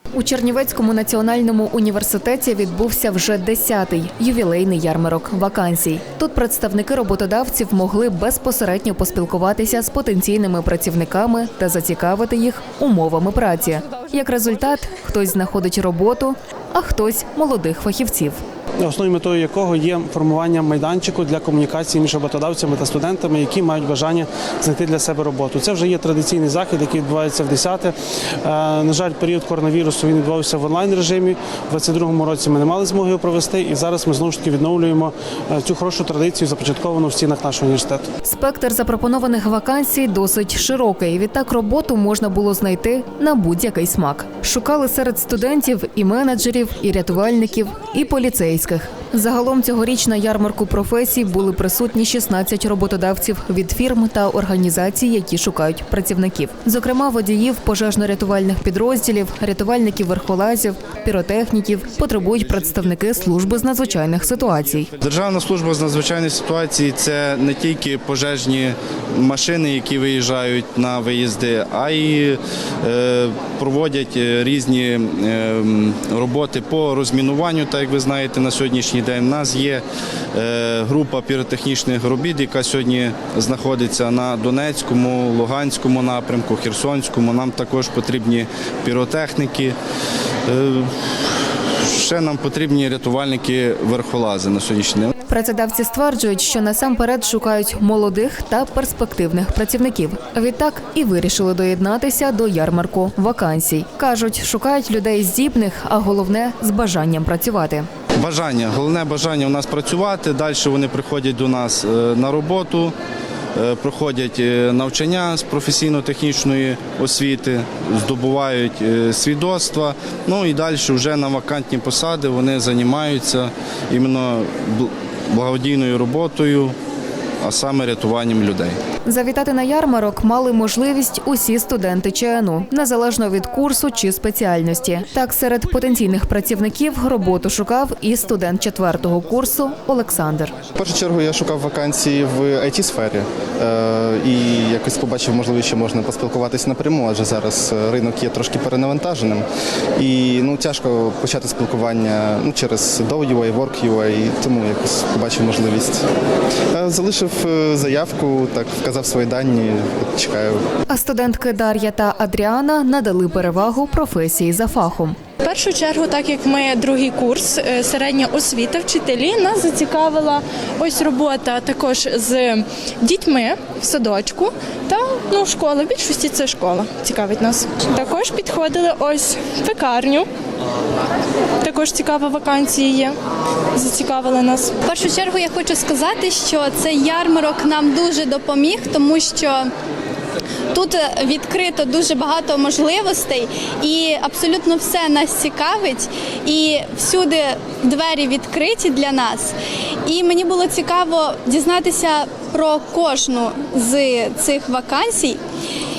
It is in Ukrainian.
У Чернівецькому національному університеті відбувся вже 10-й ювілейний ярмарок вакансій. Тут представники роботодавців могли безпосередньо поспілкуватися з потенційними працівниками та зацікавити їх умовами праці. Як результат, хтось знаходить роботу, а хтось молодих фахівців. Основною метою якого є формування майданчику для комунікації між роботодавцями та студентами, які мають бажання знайти для себе роботу. Це вже є традиційний захід, який відбувається в 10-те. Е, На жаль, період коронавірусу він відбувався в онлайн режимі. У 22-му році ми не мали змоги його провести, і зараз ми знову ж таки відновлюємо е, цю хорошу традицію, започатковану в стінах нашого університету. Спектр запропонованих вакансій досить широкий. Відтак роботу можна було знайти на будь-який смак. Шукали серед студентів і менеджерів, і рятувальників, і поліцейських. Луганських. Загалом цьогоріч на ярмарку професій були присутні 16 роботодавців від фірм та організацій, які шукають працівників. Зокрема, водіїв пожежно-рятувальних підрозділів, рятувальників верхолазів, піротехніків потребують представники служби з надзвичайних ситуацій. Державна служба з надзвичайних ситуацій це не тільки пожежні машини, які виїжджають на виїзди, а й е, проводять е, різні е, роботи по розмінуванню. Так як ви знаєте, на сьогоднішній день у нас є е, група піротехнічних робіт, яка сьогодні знаходиться на Донецькому, Луганському напрямку, Херсонському. Нам також потрібні піротехніки. Е, Ще нам потрібні рятувальники верхолази на сьогоднішній день. Працедавці стверджують, що насамперед шукають молодих та перспективних працівників. Відтак і вирішили доєднатися до ярмарку вакансій. кажуть, шукають людей здібних, а головне з бажанням працювати. Бажання, головне бажання у нас працювати. Далі вони приходять до нас е, на роботу, е, проходять е, навчання з професійно-технічної освіти, здобувають свідоцтва. Ну і далі вже на вакантні посади вони займаються іменно бл- благодійною роботою, а саме рятуванням людей. Завітати на ярмарок мали можливість усі студенти ЧНУ, незалежно від курсу чи спеціальності. Так, серед потенційних працівників роботу шукав і студент четвертого курсу Олександр. В першу чергу я шукав вакансії в it сфері е, і якось побачив можливість, що можна поспілкуватися напряму, адже зараз е, ринок є трошки перенавантаженим. І ну тяжко почати спілкування ну, через DoUI, WorkUI, і тому якось побачив можливість. Е, Залишив е, заявку, так вказав свої дані. Чекаю. А студентки Дар'я та Адріана надали перевагу професії за фахом. В першу чергу, так як ми другий курс, е, середня освіта, вчителі, нас зацікавила ось робота також з дітьми в садочку та ну, школа. В більшості це школа цікавить нас. Також підходили ось в пекарню. Також цікава вакансія є. Зацікавили нас. В першу чергу я хочу сказати, що цей ярмарок нам дуже допоміг, тому що тут відкрито дуже багато можливостей, і абсолютно все нас цікавить, і всюди двері відкриті для нас. І мені було цікаво дізнатися про кожну з цих вакансій.